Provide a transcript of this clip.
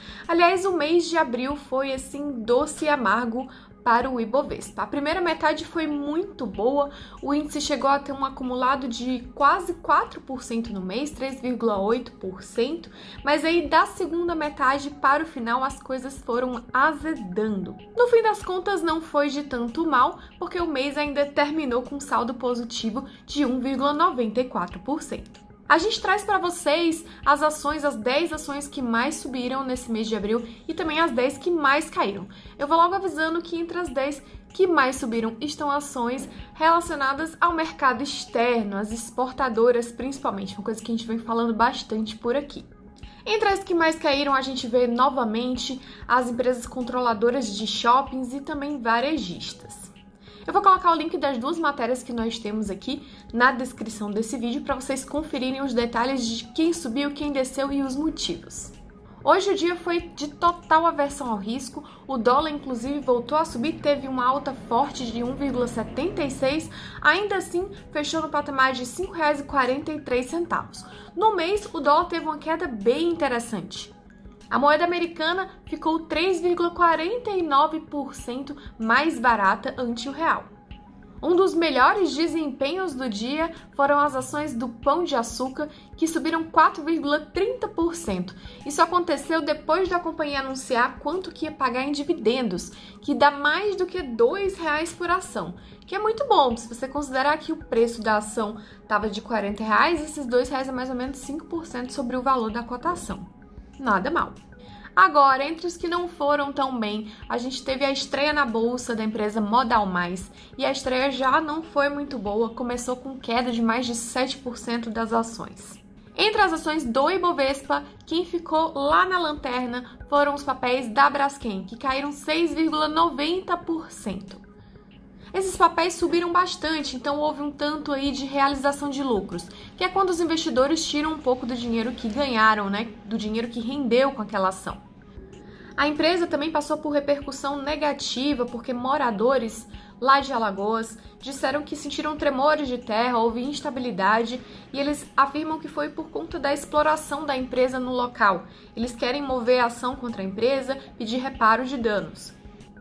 Aliás, o mês de abril foi assim doce e amargo para o Ibovespa. A primeira metade foi muito boa, o índice chegou a ter um acumulado de quase 4% no mês, 3,8%, mas aí da segunda metade para o final as coisas foram azedando. No fim das contas não foi de tanto mal, porque o mês ainda terminou com saldo positivo de 1,94%. A gente traz para vocês as ações, as 10 ações que mais subiram nesse mês de abril e também as 10 que mais caíram. Eu vou logo avisando que entre as 10 que mais subiram estão ações relacionadas ao mercado externo, as exportadoras principalmente, uma coisa que a gente vem falando bastante por aqui. Entre as que mais caíram, a gente vê novamente as empresas controladoras de shoppings e também varejistas. Eu vou colocar o link das duas matérias que nós temos aqui na descrição desse vídeo para vocês conferirem os detalhes de quem subiu, quem desceu e os motivos. Hoje o dia foi de total aversão ao risco, o dólar inclusive voltou a subir, teve uma alta forte de 1,76, ainda assim fechou no patamar de R$ 5,43. No mês, o dólar teve uma queda bem interessante. A moeda americana ficou 3,49% mais barata ante o real. Um dos melhores desempenhos do dia foram as ações do Pão de Açúcar, que subiram 4,30%. Isso aconteceu depois da companhia anunciar quanto que ia pagar em dividendos, que dá mais do que R$ 2,00 por ação, que é muito bom. Se você considerar que o preço da ação estava de 40 reais, esses R$ 2,00 é mais ou menos 5% sobre o valor da cotação nada mal. Agora, entre os que não foram tão bem, a gente teve a estreia na bolsa da empresa Modal Mais, e a estreia já não foi muito boa, começou com queda de mais de 7% das ações. Entre as ações do Ibovespa, quem ficou lá na lanterna foram os papéis da Braskem, que caíram 6,90%. Esses papéis subiram bastante, então houve um tanto aí de realização de lucros, que é quando os investidores tiram um pouco do dinheiro que ganharam, né, do dinheiro que rendeu com aquela ação. A empresa também passou por repercussão negativa porque moradores lá de Alagoas disseram que sentiram tremores de terra, houve instabilidade e eles afirmam que foi por conta da exploração da empresa no local. Eles querem mover a ação contra a empresa, pedir reparo de danos.